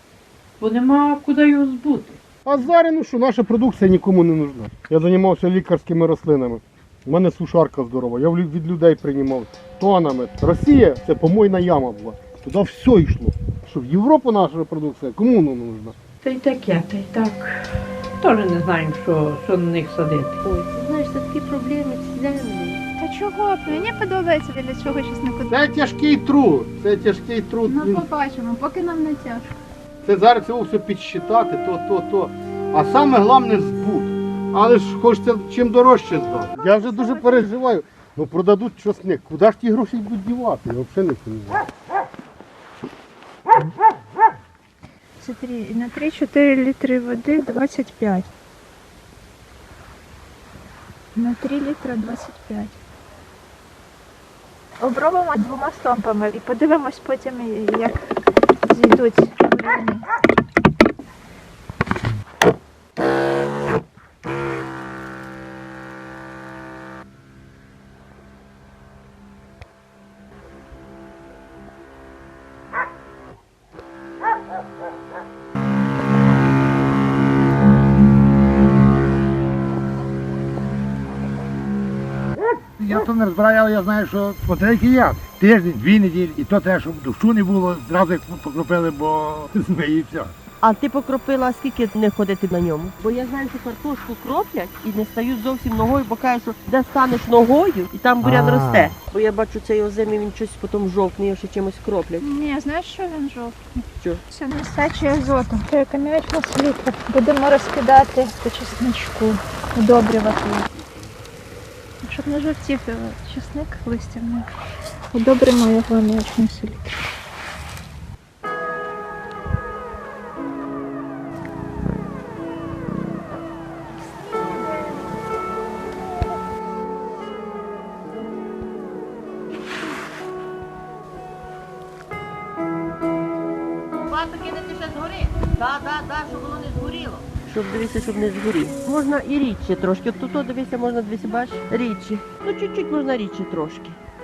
Бо нема куди його збути. А зараз, ну що, наша продукція нікому не нужна. Я займався лікарськими рослинами. У мене сушарка здорова, я від людей приймав тонами. Росія це помойна яма була. Туди все йшло. Що в Європу наша продукція кому не нужна? Та й таке, та й так. Теж не знаємо, що, що на них садити. Ой, ти знаєш, це такі проблеми ці землі. Та чого? Мені подобається для чого щось не чеснику. Це тяжкий труд. Це тяжкий труд. Ну побачимо, поки нам не тяжко. Це зараз це все підсчитати, то, то, то. А саме головне збут. Але ж хочеться чим дорожче здати. Я вже дуже переживаю. Ну продадуть чосник. Куди ж ті гроші будуть дівати? Я взагалі не розумію. На 3-4 літри води 25. На 3 літра 25. Обробимо двома стомпами і подивимось потім, як зійдуть Я то не розбираю, але я знаю, що смотри, який я. Тиждень, дві неділі, і то треба, щоб дощу не було, зразу як покропили, бо змиє і все. А ти покропила, скільки не ходити на ньому? Бо я знаю, що картошку кроплять і не стають зовсім ногою, бо кажуть, що де станеш ногою, і там бурян А. росте. Бо я бачу цей озимий, він щось потім жовтний, ще чимось кроплять. Ні, знаєш, що він жовтий? Що? Це нестача азоту. Це кам'ячна слідка. Будемо розкидати по чесничку, удобрювати. Щоб не жовтів чесник листями. Удобримо його аміачною селітрою. Багато кинути ще згори. Так, так, так, щоб воно не згоріло. Щоб дивися, щоб не згорів. Можна і рідче трошки. От тут дивися, можна дивися, бачиш, рідче. Ну чуть-чуть можна рідче трошки.